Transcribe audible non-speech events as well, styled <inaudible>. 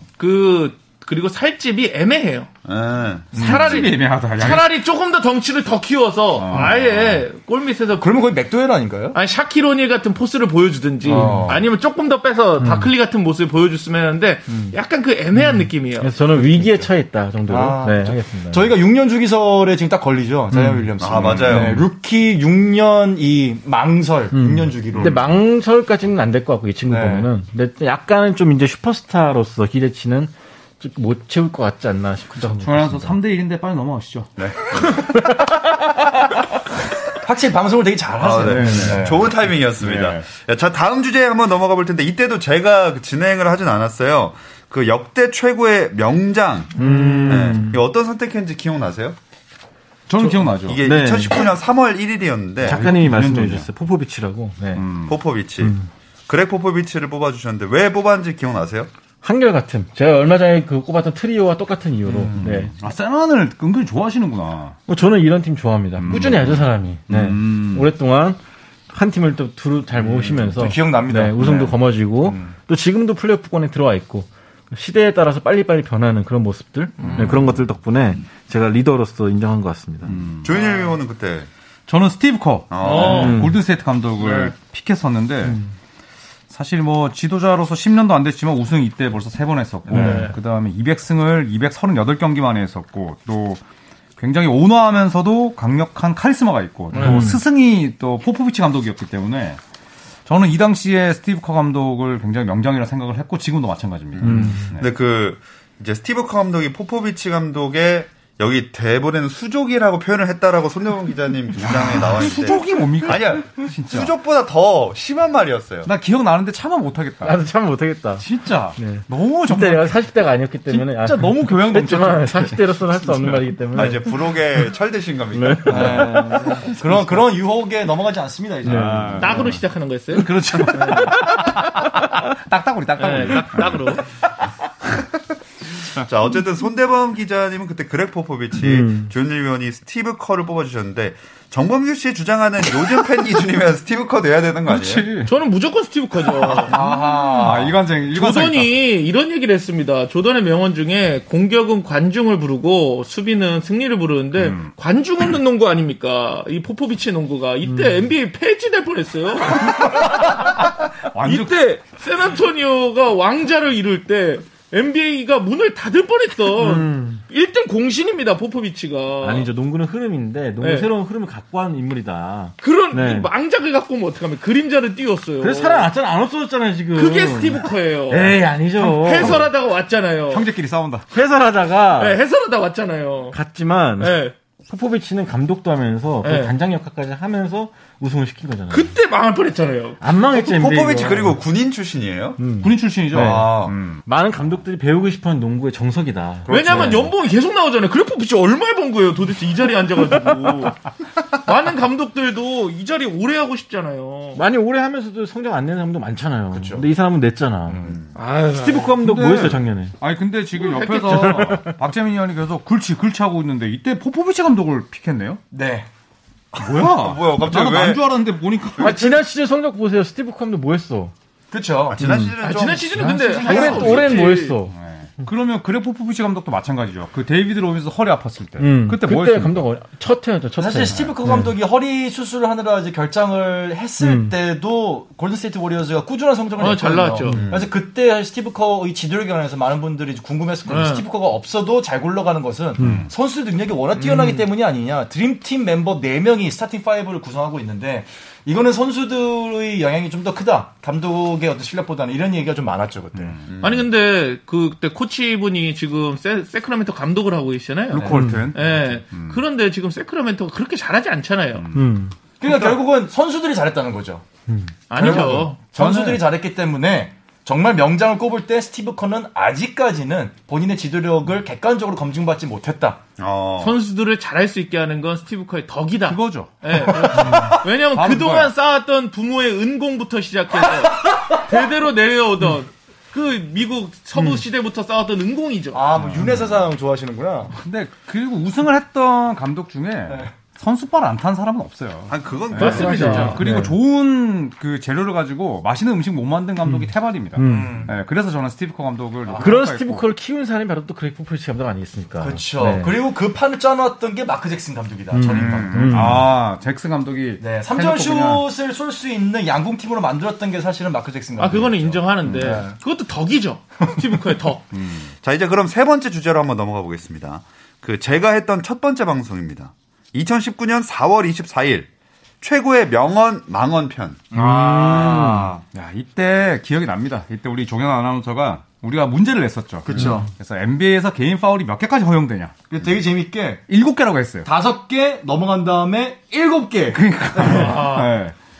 그 그리고 살집이 애매해요. 예. 집이 차라리 애매하다. 야, 차라리 조금 더 덩치를 더 키워서 아예 골 밑에서 그러면 거의 맥도웰 아닌가요? 아니 샤키로니 같은 포스를 보여주든지 어. 아니면 조금 더 음. 빼서 다클리 같은 모습을 보여줬으면 하는데 약간 그 애매한 느낌이에요. 그래서 저는 위기에 처해 있다 정도로 아, 네, 하겠습니다. 저희가 6년 주기설에 지금 딱 걸리죠. 자이언 음. 윌리엄스. 아, 맞아요. 루키 6년 이 망설 6년 주기로. 음. 근데 망설까지는 안 될 것 같고 이 친구 네. 보면은 근데 약간은 좀 이제 슈퍼스타로서 기대치는 좀못 채울 것 같지 않나 싶기도 하고. 중간에서 3대 1인데 빨리 넘어가시죠. 네. <laughs> 확실히 방송을 되게 잘하세요. 아, 네. 좋은 타이밍이었습니다. 예, 자, 다음 주제에 한번 넘어가 볼 텐데, 이때도 제가 그 진행을 하진 않았어요. 그 역대 최고의 명장. 예, 이거 어떤 선택했는지 기억나세요? 저는 기억나죠. 이게 네. 2019년 3월 1일이었는데, 음. 작가님이 몇 말씀해 년도냐? 주셨어요. 포포비치라고. 네. 포포비치. 음. 그렉 포포비치를 뽑아주셨는데, 왜 뽑았는지 기억나세요? 한결 같은. 제가 얼마 전에 그 꼽았던 트리오와 똑같은 이유로. 네. 아, 세란을 은근히 좋아하시는구나. 뭐 저는 이런 팀 좋아합니다. 꾸준히 하죠 사람이. 네. 음. 오랫동안 한 팀을 또 두루 잘 모으시면서 기억납니다. 음. 네, 음. 우승도 거머쥐고 또 지금도 플레이오프권에 들어와 있고 시대에 따라서 빨리빨리 변하는 그런 모습들 네, 그런 것들 덕분에 제가 리더로서 인정한 것 같습니다. 조인일 의원은 그때. 저는 스티브 커 어. 음. 골든스테이트 네. 감독을 픽했었는데 사실 뭐 지도자로서 10년도 안 됐지만 우승 이때 벌써 세 번 했었고 네. 그 다음에 200승을 238경기 만에 했었고 또 굉장히 온화하면서도 강력한 카리스마가 있고 또 음. 스승이 또 포포비치 감독이었기 때문에 저는 이 당시에 스티브 커 감독을 굉장히 명장이라 생각을 했고 지금도 마찬가지입니다. 음. 네. 근데 그, 이제 스티브 커 감독이 포포비치 감독의 여기 대본에는 수족이라고 표현을 했다라고 손대범 <laughs> 기자님 주장에 나와 있는데. 수족이 뭡니까? 아니야. 진짜. 수족보다 더 심한 말이었어요. 나 기억나는데 참아 못하겠다. 나도 참 못하겠다. 진짜 네. 너무 그때 정말 내가 40대가 아니었기 때문에 진짜 너무 교양 했지만 40대로서는 할 수 없는 말이기 때문에 아, 이제 네. 부록에 철드신 겁니까? 그런 그런 유혹에 넘어가지 않습니다 네. 이제. 아, 아. 딱으로 시작하는 거였어요. 그렇죠. 딱따구리 네, 딱따구리. 딱, 딱으로. 자, 어쨌든 손대범 기자님은 그때 그렉 포포비치, 음. 조현일 위원이 스티브 커를 뽑아주셨는데, 정범규 씨 주장하는 요즘 팬 기준이면 <laughs> 스티브 커 돼야 되는 거 아니에요? 음. 저는 무조건 스티브 <laughs> 커죠. 아하. 일관쟁 일관쟁. 조던이 이런 얘기를 했습니다. 조던의 명언 중에 공격은 관중을 부르고 수비는 승리를 부르는데 음. 관중 없는 농구 아닙니까? 이 포포비치 농구가 이때 음. NBA 폐지될 <laughs> 뻔했어요. 완전 이때 세나토니오가 왕자를 이룰 때 NBA가 문을 닫을 뻔했던 1등 공신입니다. 포포비치가 음. 아니죠 농구는 흐름인데 농구 네. 새로운 흐름을 갖고 한 인물이다. 그런 네. 이 망작을 갖고 오면 어떡하면 그림자를 띄웠어요. 그래서 살아났잖아 안 없어졌잖아요 지금. 음. 그게 스티브 커예요. 에이 아니죠. 해설하다가 왔잖아요. 형제끼리 싸운다. 그 해설하다가 네, 해설하다 왔잖아요. 갔지만 네. 포포비치는 감독도 하면서 그 네. 단장 역할까지 하면서 우승을 시킨 거잖아요. 그때 망할 뻔했잖아요. 안 망했지 NBA 가. 포포비치 그리고 군인 출신이에요? 군인 출신이죠. 네. 아, 많은 감독들이 배우고 싶어하는 농구의 정석이다. 왜냐면 연봉이 계속 나오잖아요. 그래프 빛이 얼마에 번 거예요, 도대체 이 자리에 앉아가지고. 많은 감독들도 이 자리에 오래 하고 싶잖아요. 많이 오래 하면서도 성적 안 내는 사람도 많잖아요. 근데 이 사람은 냈잖아. 스티브 커 감독 뭐 음. 근데- 했어 작년에? 아니 근데 지금 옆에서 박재민 의원이 계속 굴치 굴치 하고 있는데 이때 포포비치 감독을 픽했네요. 네. 뭐야? 뭐야, 갑자기 나도 난 왜? 줄 알았는데 보니까 아 지난 시즌 성적 보세요. 스티브 커 감독 뭐 했어? 그렇죠. 지난 시즌은 음. 아, 좀. 지난 시즌은 근데 올해 할 수가 올해는 뭐 없었지. 했어? 아, 네. 그러면 그레포포비치 감독도 마찬가지죠. 그 데이비드 로빈스 허리 아팠을 때. 음. 그때 뭐 했어요? 감독 어려- 첫 해였죠. 아, 첫 네. 사실 해. 스티브 커 감독이 허리 수술을 하느라 이제 결장을 했을 음. 때도 골든스테이트 워리어즈가 꾸준한 성적을 어, 냈거든요. 음. 잘 나왔죠. 그래서 그때 스티브 커의 지도력에 관해서 많은 분들이 이제 궁금했을 거예요. 네. 음. 스티브 커가 없어도 잘 굴러가는 것은 선수 능력이 워낙 뛰어나기 때문이 아니냐. 드림팀 멤버 4명이 스타팅 5를 구성하고 있는데 이거는 선수들의 영향이 좀 더 크다. 감독의 어떤 실력보다는 이런 얘기가 좀 많았죠, 그때. 아니 근데 그때 코치분이 지금 세, 세크라멘토 감독을 하고 계시잖아요. 루크 월튼. 예. 그런데 지금 세크라멘토가 그렇게 잘하지 않잖아요. 음. 그러니까 결국은 선수들이 잘했다는 거죠. 아니죠. 선수들이 잘했기 때문에 정말 명장을 꼽을 때 스티브 커는 아직까지는 본인의 지도력을 객관적으로 검증받지 못했다. 어. 선수들을 잘할 수 있게 하는 건 스티브 커의 덕이다. 그거죠. 음. 예. 왜냐면 그동안 쌓았던 부모의 <laughs> 은공부터 시작해서 대대로 음. 내려오던 그 미국 서부 시대부터 쌓았던 은공이죠. 아, 뭐 윤회사상 좋아하시는구나. 근데 그리고 우승을 했던 감독 중에 선수발 안 탄 사람은 없어요. 아, 그건 맞습니다. 그리고 좋은 그 재료를 가지고 맛있는 음식 못 만든 감독이 태발입니다. 네, 그래서 저는 스티브 커 감독을 그런 스티브 커를 키운 사람이 바로 또 그레이크 포프리치 감독 아니겠습니까? 그렇죠. 네. 그리고 그 판을 짜놨던 게 마크 잭슨 감독이다. 전임 감독. 아 잭슨 감독이 네, 3점 해놓고 슛을 쏠 수 있는 양궁팀으로 만들었던 게 사실은 마크 잭슨 감독. 아 그거는 음, 인정하는데 네. 그것도 덕이죠. 스티브 커의 덕. 자, 이제 그럼 세 번째 주제로 한번 넘어가 보겠습니다. 그 제가 했던 첫 번째 방송입니다. 2019년 4월 24일 최고의 명언 망언 편. 아, 야, 이때 기억이 납니다. 이때 우리 종현 아나운서가 우리가 문제를 냈었죠. 그렇죠. 그래서 NBA에서 개인 파울이 몇 개까지 허용되냐? 음. 그리고 되게 재밌게 일곱 개라고 했어요. 다섯 개 넘어간 다음에 일곱 개. 네. 어.